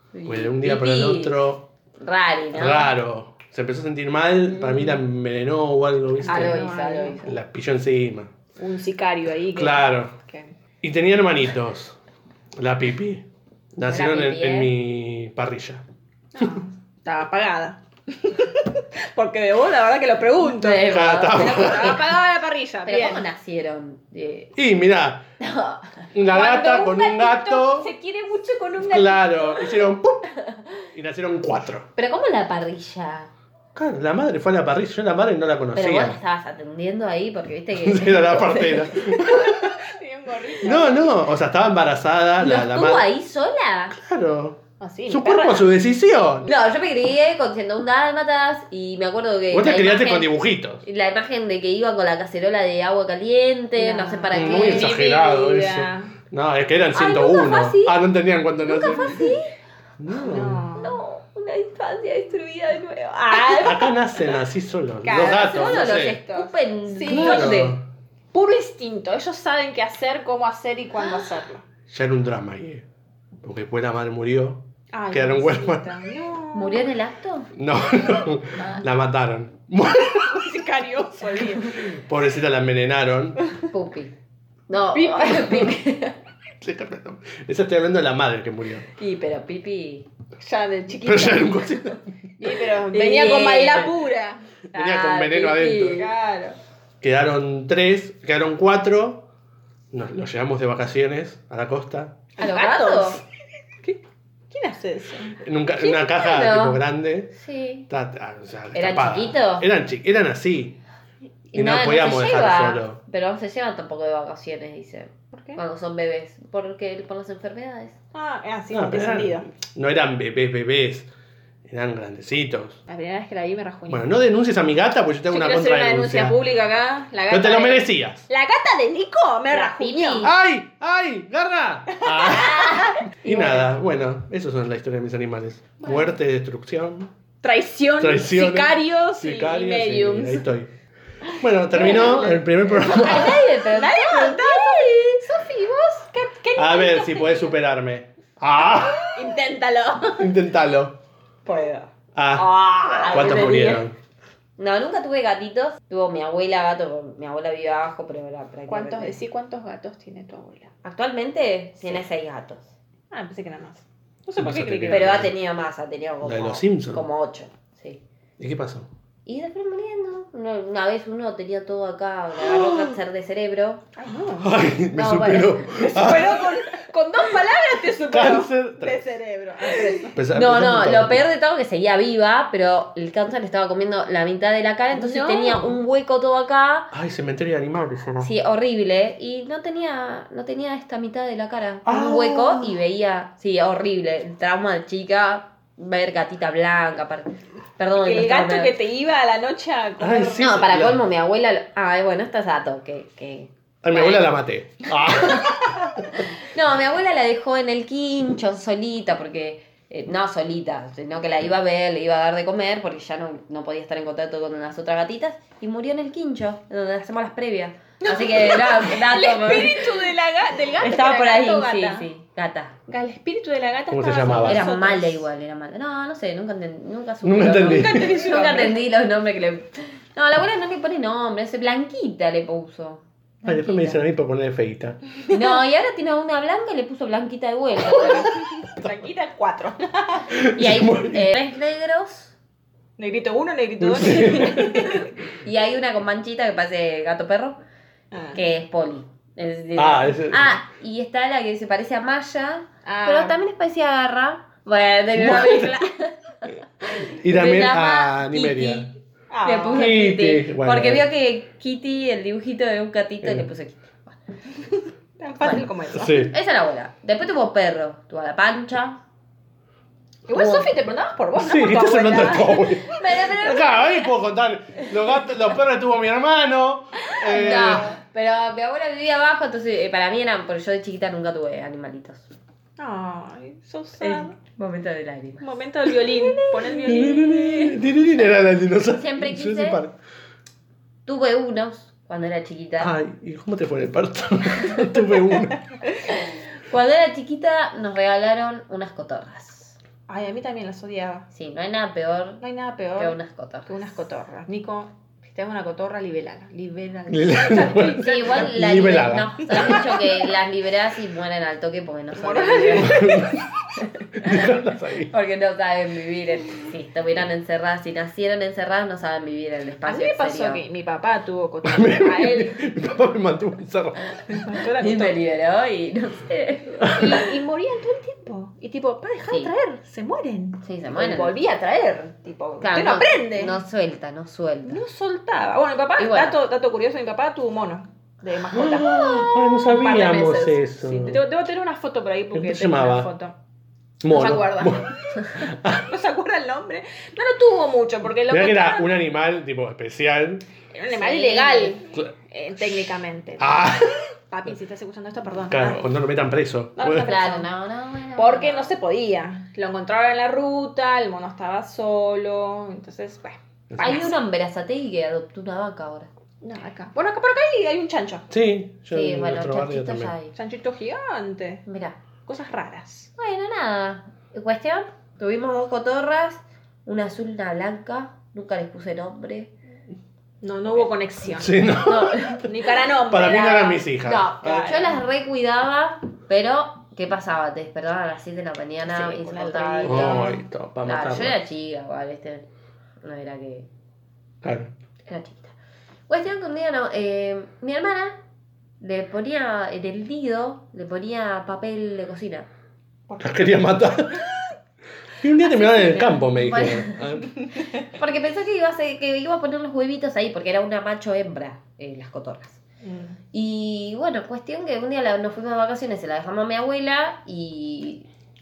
Fue de un día Pipí. para el otro, Rari, ¿no? raro. Se empezó a sentir mal, para mí la envenenó o algo, ¿viste? Mm. Algo hizo, algo hizo. La pilló encima. Un sicario ahí. que- Claro. que- Y tenía hermanitos. La pipi. Nacieron La en, Pipi, en eh. mi parrilla. No, estaba apagada. Porque de vos, la verdad que lo pregunto. De Pero verdad. Ah, está bueno. apagada la parrilla. Pero bien. ¿cómo nacieron? Eh, Y mirá, una Cuando gata con un gato. Se quiere mucho con un gato. Claro, hicieron ¡pup! y nacieron cuatro. Pero ¿cómo la parrilla? Claro, la madre fue a la parrilla, yo la madre no la Pero vos la conocía. estabas atendiendo ahí porque viste que... Era la partera. Bien gorrita. No, no, o sea, estaba embarazada la, la ¿No estuvo madre. ahí sola? Claro. Ah, sí, Su mi perra. cuerpo, su decisión. No, yo me crié con siendo un dálmatas y me acuerdo que... Vos te la criaste imagen- con dibujitos. La imagen de que iba con la cacerola de agua caliente, no, sé para Mm, Muy qué. exagerado exagerado. Mi eso. vida. No, es que eran Ay, 101. nunca fue así. ah, no entendían cuánto no No. No. No, una infancia destruida de nuevo. Ah, Acá nacen así solos. Claro, los gatos. Solo no los sé. escupen. Sí. Claro. ¿Dónde? Puro instinto. Ellos saben qué hacer, cómo hacer y cuándo hacerlo. Ya era un drama ahí. eh. Porque después la madre murió. Ay, Quedaron pobrecita, No. ¿Murió en el acto? No, no. Ah. La mataron. Sicarioso, bien. Pobrecita la envenenaron. Pupi. No, Pipi. Pipi. Sí, perdón. Esa estoy hablando de la madre que murió. Y pero Pipi. Ya de chiquita. Pero ya era un cosito. Sí, pero venía con maldad pura. Venía con Ah, veneno adentro. Claro. Quedaron tres, quedaron cuatro. Nos los llevamos de vacaciones a la costa. ¿A los ¿Gatos? gatos? ¿Quién hace eso? En, un ca- en una caja raro. tipo grande. Sí. Ta- ta- o sea, ¿Eran tapada. chiquitos? Eran, chi- eran así. Y no podíamos se dejar lleva. solo. Pero no se llevan tampoco de vacaciones, dice. ¿Por qué? Cuando son bebés. Porque por las enfermedades. Ah, así, No, no, pero sentido. eran, no eran bebés, bebés. Eran grandecitos. La primera vez que la vi me rajuñé. Bueno, no denuncies a mi gata porque yo Yo tengo una quiero hacer contra una denuncia pública acá. La gata No te lo de- merecías. La gata de Nico me La rajuñó. Pipi. ¡Ay! ¡Ay! ¡Garra! Ah. y nada, bueno, eso son la historia de mis animales. Muerte, destrucción. Traición, Traiciones, sicarios, y sicarios y mediums. ahí estoy. Bueno, terminó el primer programa. Ay, nadie me preguntó. Nadie preguntó, Sofi, vos. ¿Qué, qué A ver si puedes superarme. ¡Ah! Inténtalo. Inténtalo. Puedo. Ah, Ah, ¿cuántos me murieron? No, nunca tuve gatitos. Tuvo mi abuela gato. Mi abuela vive abajo, pero era río. prácticamente. ¿Cuántos, decí cuántos gatos tiene tu abuela? Actualmente tiene seis gatos. Ah, pensé que era más. No sé por Pensé qué que creí que era Pero era más. ha tenido más, ha tenido como. La de los Simpsons. Como ocho, sí. ¿Y qué pasó? Y se fueron muriendo. Una, una vez uno tenía todo acá, le ¡Oh! agarró cáncer de cerebro. Ay, no. Ay, me No, superó. Superó con, con dos palabras te superó. Cáncer, De tres. cerebro. Empezá- No, no, lo empezá por todo. peor de todo que seguía viva, pero el cáncer le estaba comiendo la mitad de la cara, entonces No. tenía un hueco todo acá. Ay, cementerio de animales. ¿no? Sí, horrible. ¿eh? Y no tenía, no tenía esta mitad de la cara. Ah. Un hueco y veía. Sí, horrible. El trauma de chica, ver gatita blanca. par- Perdón, El los gato traumas. que te iba a la noche a comer. Ay, sí. No, para señor. colmo, mi abuela. lo- Ah, bueno, esta es dato. Que, que... Ay, mi abuela la maté. Ah. No, mi abuela la dejó en el quincho solita, porque. eh, no solita, sino que la iba a ver, le iba a dar de comer, porque ya no, no podía estar en contacto con las otras gatitas. Y murió en el quincho, donde hacemos las previas. Así que, no, dato. El espíritu de la ga- del gato. Estaba que por era ahí, gato o sí, gata. sí. Gata. El espíritu de la gata ¿Cómo se estaba con llamaba? Era nosotros. mala igual, era mala. No, no sé, nunca entendí. Nunca, supe Nunca los entendí. nombres. Nunca entendí su Nunca nombre. entendí los nombres que le. No, la abuela no le pone nombre, es Blanquita le puso. Ay, después Blanquita. me dicen a mí por ponerle feita. No, y ahora tiene una blanca y le puso Blanquita de vuelta. Tranquila, cuatro. Y hay Se muere. eh, tres negros Negrito uno, negrito dos. y hay una con manchita que parece gato perro, Ah. que es Poli. Es de- Ah, ese- Ah, y está la que se parece a Maya, Ah. pero también es parecida a Garra. Bueno, tenía una mezcla. Y Se también llama a Nimeria. Titi. Ah. Le puso Kitty. Kitty. Bueno. Porque vio que Kitty, el dibujito de un gatito, Eh. le puso Kitty. Tan fácil como eso. Sí. Esa es la abuela. Después tuvo perro. Tuvo a la pancha. Igual, Bueno. Sofi, te preguntabas por vos, Sí, no por tu estás abuela. hablando de tu abuela. Pero, Eh. pero, Acá, ahí puedo contar. Los, gatos, los perros que tuvo mi hermano. eh, no, pero mi abuela vivía abajo, entonces eh, para mí eran. Porque yo de chiquita nunca tuve animalitos. Ay, Susana. El momento de lágrimas. Momento del violín. Pon el violín. Tirirín era la dinosaurio. Siempre quise. Jurassic Park. Tuve unos cuando era Ah. chiquita. Ay, ¿y cómo te fue en el parto? Tuve uno. Cuando era chiquita nos regalaron unas cotorras. Ay, a mí también las odiaba. Sí, no hay nada peor No hay nada que peor unas cotorras. que unas cotorras. Nico, si te hago una cotorra, liberala. Liberala. Sí, igual la Nivelada. liber- No, se han dicho que las liberás y mueren al toque porque no son. Moral. Dejarlas ahí. Porque no saben vivir en- Si estuvieran encerradas, si nacieron encerradas, no saben vivir en el A mí espacio me pasó que exterior. mi papá tuvo contacto a él. Mi papá me mantuvo encerrado. me mató la Y me cotorra. liberó y no sé. Y, y morían todo el tiempo. Y tipo, pa, dejá Sí. de traer, se mueren. Sí, se mueren. Y volví a traer. Tipo, Claro, usted no, aprende. No, No suelta, no suelta. soltaba. Bueno, mi papá, Y bueno. dato, dato curioso, mi papá tuvo mono de mascota. Ah, no Un par de sabíamos meses. eso. Sí, debo, debo tener una foto por ahí porque ¿Cómo se tengo llamaba? una foto. Mono. No se acuerda. Mono. no se acuerda el nombre. No lo tuvo mucho porque lo Mirá que que era estaba- un animal tipo especial. era un animal Sí. ilegal, eh, técnicamente. Ah, Papi, si estás escuchando esto, perdón. claro, Ay. cuando lo metan preso. No, no, Claro, no, no, bueno. Porque no se podía. Lo encontraron en la ruta, el mono estaba solo. Entonces, bueno. Hay uno en Verazategui que adoptó una vaca ahora. No, acá. Bueno, acá por acá hay, hay un chancho. Sí, yo Sí, en bueno, nuestro chanchito barrio también. ya hay. Chanchito gigante. Mirá. Cosas raras. Bueno, nada. Cuestión, tuvimos dos cotorras, una azul y una blanca. Nunca les puse nombre. No, no hubo conexión. Sí, no. No, Ni para nombre. Para mí no era- eran mis hijas. no, Claro. yo las recuidaba, pero ¿qué pasaba? Te despertaban a las 7 de la mañana Sí, y se una cortaba. horita. todo. Ay, to- para Claro, yo matarlo. era chica, igual, ¿viste? No era que. Claro. Era chiquita. Cuestión que un día no, eh, mi hermana le ponía en el nido, le ponía papel de cocina. Las quería matar. Y un día terminaron en el sí. campo, me dijeron. Bueno. Porque pensó que iba, a ser- que iba a poner los huevitos ahí, porque era una macho hembra eh, las cotorras. Mm. Y bueno, cuestión que un día la- nos fuimos de vacaciones, se la dejamos a mi abuela y